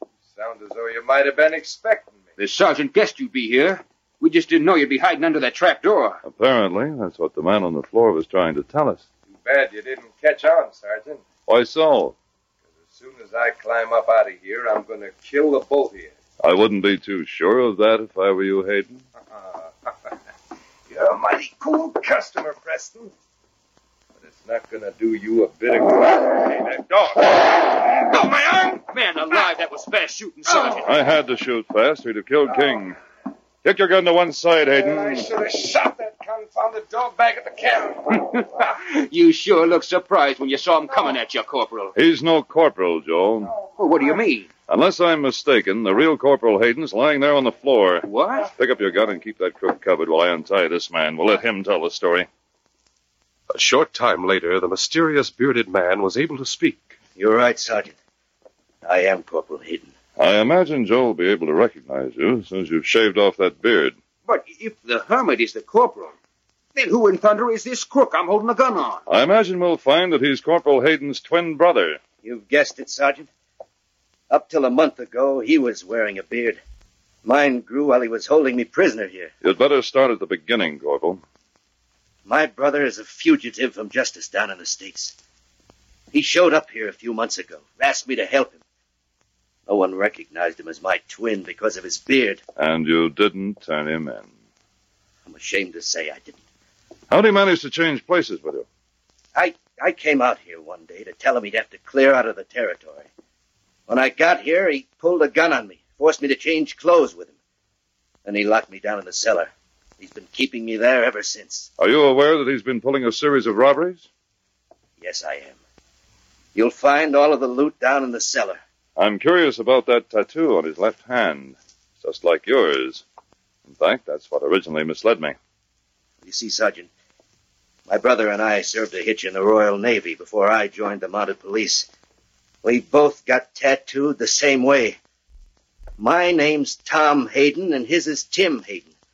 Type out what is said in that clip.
Sounds as though you might have been expecting. The sergeant guessed you'd be here. We just didn't know you'd be hiding under that trap door. Apparently, that's what the man on the floor was trying to tell us. Too bad you didn't catch on, Sergeant. Why so? As soon as I climb up out of here, I'm going to kill the both of you. I wouldn't be too sure of that if I were you, Hayden. You're a mighty cool customer, Preston. But it's not going to do you a bit of good. Hey, that dog. Oh, my arm! Man alive, that was fast shooting, Sergeant. I had to shoot fast, or he'd have killed King. Kick your gun to one side, Hayden. I should have shot that confounded dog back at the cabin. Oh. You sure look surprised when you saw him coming at you, Corporal. He's no corporal, Joe. Well, what do you mean? Unless I'm mistaken, the real Corporal Hayden's lying there on the floor. What? Pick up your gun and keep that crook covered while I untie this man. We'll let him tell the story. A short time later, the mysterious bearded man was able to speak. You're right, Sergeant. I am Corporal Hayden. I imagine Joe will be able to recognize you as soon as you've shaved off that beard. But if the hermit is the corporal, then who in thunder is this crook I'm holding a gun on? I imagine we'll find that he's Corporal Hayden's twin brother. You've guessed it, Sergeant. Up till a month ago, he was wearing a beard. Mine grew while he was holding me prisoner here. You'd better start at the beginning, Corporal. My brother is a fugitive from justice down in the States. He showed up here a few months ago, asked me to help him. No one recognized him as my twin because of his beard. And you didn't turn him in. I'm ashamed to say I didn't. How'd he manage to change places with you? I, I came out here one day to tell him he'd have to clear out of the territory. When I got here, he pulled a gun on me, forced me to change clothes with him. Then he locked me down in the cellar. He's been keeping me there ever since. Are you aware that he's been pulling a series of robberies? Yes, I am. You'll find all of the loot down in the cellar. I'm curious about that tattoo on his left hand, just like yours. In fact, that's what originally misled me. You see, Sergeant, my brother and I served a hitch in the Royal Navy before I joined the Mounted Police. We both got tattooed the same way. My name's Tom Hayden, and his is Tim Hayden.